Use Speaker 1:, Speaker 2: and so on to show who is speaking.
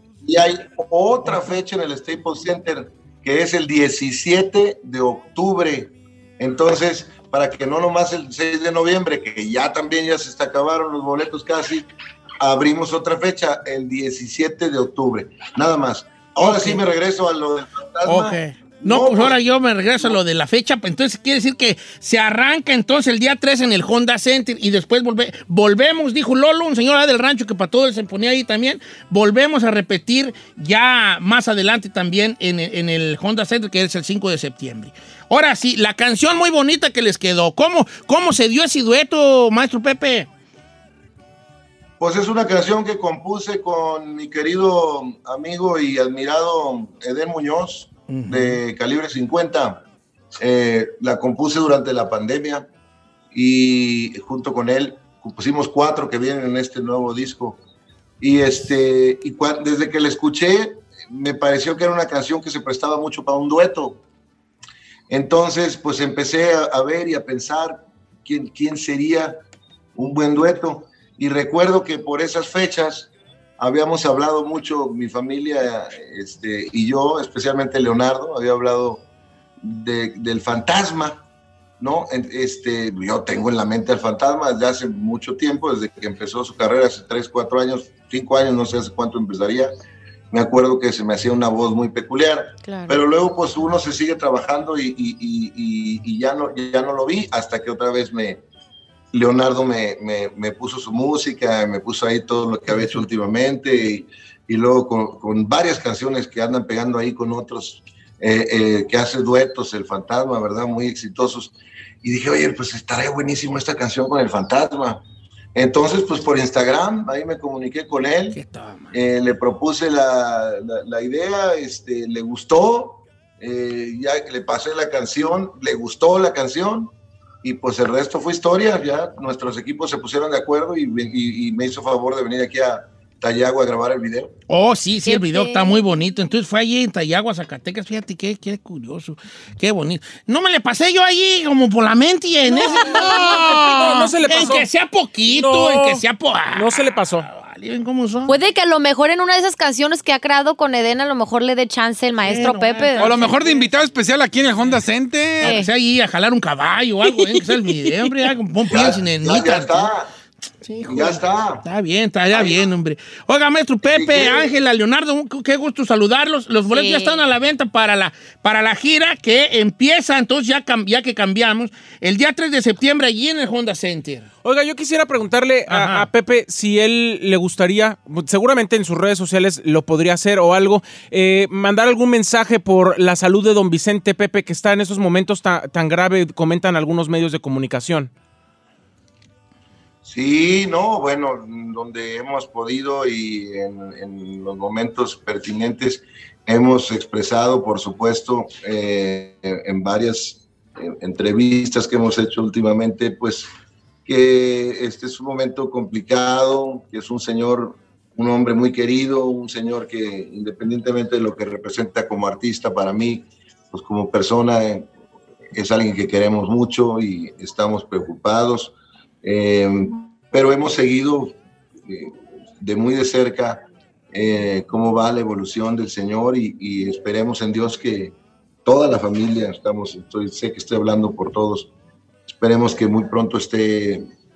Speaker 1: Y hay otra fecha en el Staples Center que es el 17 de octubre. Entonces, para que no nomás el 6 de noviembre, que ya también ya se está acabaron los boletos casi, abrimos otra fecha, el 17 de octubre. Nada más. Ahora sí me regreso a lo del fantasma.
Speaker 2: No,
Speaker 1: No,
Speaker 2: pues
Speaker 1: pues-
Speaker 2: ahora yo me regreso a lo de la fecha. pues, Entonces quiere decir que se arranca entonces el día 3 en el Honda Center y después volve- volvemos, dijo Lolo, un señor del rancho que para todo él se ponía ahí también. Volvemos a repetir ya más adelante también en, en el Honda Center, que es el 5 de septiembre. Ahora sí, la canción muy bonita que les quedó. ¿Cómo, cómo se dio ese dueto, maestro Pepe?
Speaker 1: Pues es una canción que compuse con mi querido amigo y admirado Eden Muñoz de calibre 50. Eh, la compuse durante la pandemia y junto con él compusimos cuatro que vienen en este nuevo disco. Y, este, y desde que la escuché me pareció que era una canción que se prestaba mucho para un dueto. Entonces, pues empecé a, a ver y a pensar quién, quién sería un buen dueto. Y recuerdo que por esas fechas habíamos hablado mucho, mi familia este, y yo, especialmente Leonardo, había hablado de- del fantasma, ¿no? Este, yo tengo en la mente al fantasma desde hace mucho tiempo, desde que empezó su carrera, hace 3, 4 años, 5 años, no sé hace cuánto empezaría. Me acuerdo que se me hacía una voz muy peculiar.
Speaker 3: Claro.
Speaker 1: Pero luego, pues uno se sigue trabajando y, y- y- y- y ya, no, ya no lo vi hasta que otra vez me. Leonardo me, me- me puso su música, me puso ahí todo lo que había hecho últimamente y, y luego con, con varias canciones que andan pegando ahí con otros eh, eh, que hace duetos, el fantasma, ¿verdad? Muy exitosos. Y dije, oye, pues estaría buenísimo esta canción con el fantasma. Entonces, pues por Instagram, ahí me comuniqué con él. Eh, le propuse la, la- la idea, este, le gustó, ya le pasé la canción, le gustó la canción y pues el resto fue historia, ya nuestros equipos se pusieron de acuerdo y, y- y me hizo favor de venir aquí a Tayagua a grabar el video.
Speaker 2: Oh, sí, sí, el video está muy bonito. Entonces fue allí en Tayagua, Zacatecas. Fíjate qué, qué curioso, qué bonito. No me le pasé yo allí como por la mente y en ese.
Speaker 4: No, no se le pasó.
Speaker 2: En que sea poquito,
Speaker 4: No,
Speaker 2: en que sea po-
Speaker 4: no se le pasó.
Speaker 2: Ah, vale, ¿ven cómo son?
Speaker 3: Puede que a lo mejor en una de esas canciones que ha creado con Eden, a lo mejor le dé chance el maestro
Speaker 2: Bueno,
Speaker 3: Pepe.
Speaker 2: bueno.
Speaker 5: O a lo mejor de invitado especial aquí en el Honda Center.
Speaker 2: que sea allí a jalar un caballo o algo, ¿eh? que sea el video, hombre. ya, Pon
Speaker 1: Ya,
Speaker 2: pies,
Speaker 1: ya, ya está,
Speaker 2: Sí,
Speaker 1: ya está.
Speaker 2: Está bien, está ya bien, hombre. Oiga, maestro Pepe. Ángela, Leonardo, qué gusto saludarlos. Los boletos
Speaker 3: Sí.
Speaker 2: ya están a la venta para la, para la gira que empieza, entonces ya, ya que cambiamos, el día 3 de septiembre allí en el Honda Center.
Speaker 4: Oiga, yo quisiera preguntarle a, a Pepe si él le gustaría, seguramente en sus redes sociales lo podría hacer o algo, eh, mandar algún mensaje por la salud de don Vicente Pepe, que está en esos momentos ta- tan grave, comentan algunos medios de comunicación.
Speaker 1: Sí, no, bueno, donde hemos podido y en, los momentos pertinentes hemos expresado, por supuesto, eh, en varias eh, entrevistas que hemos hecho últimamente, pues que este es un momento complicado, que es un señor, un hombre muy querido, un señor que independientemente de lo que representa como artista para mí, pues como persona eh, es alguien que queremos mucho y estamos preocupados. Eh, pero hemos seguido eh, de muy de cerca eh, cómo va la evolución del Señor y, y esperemos en Dios que toda la familia, estamos, sé que estoy hablando por todos, esperemos que muy pronto esté,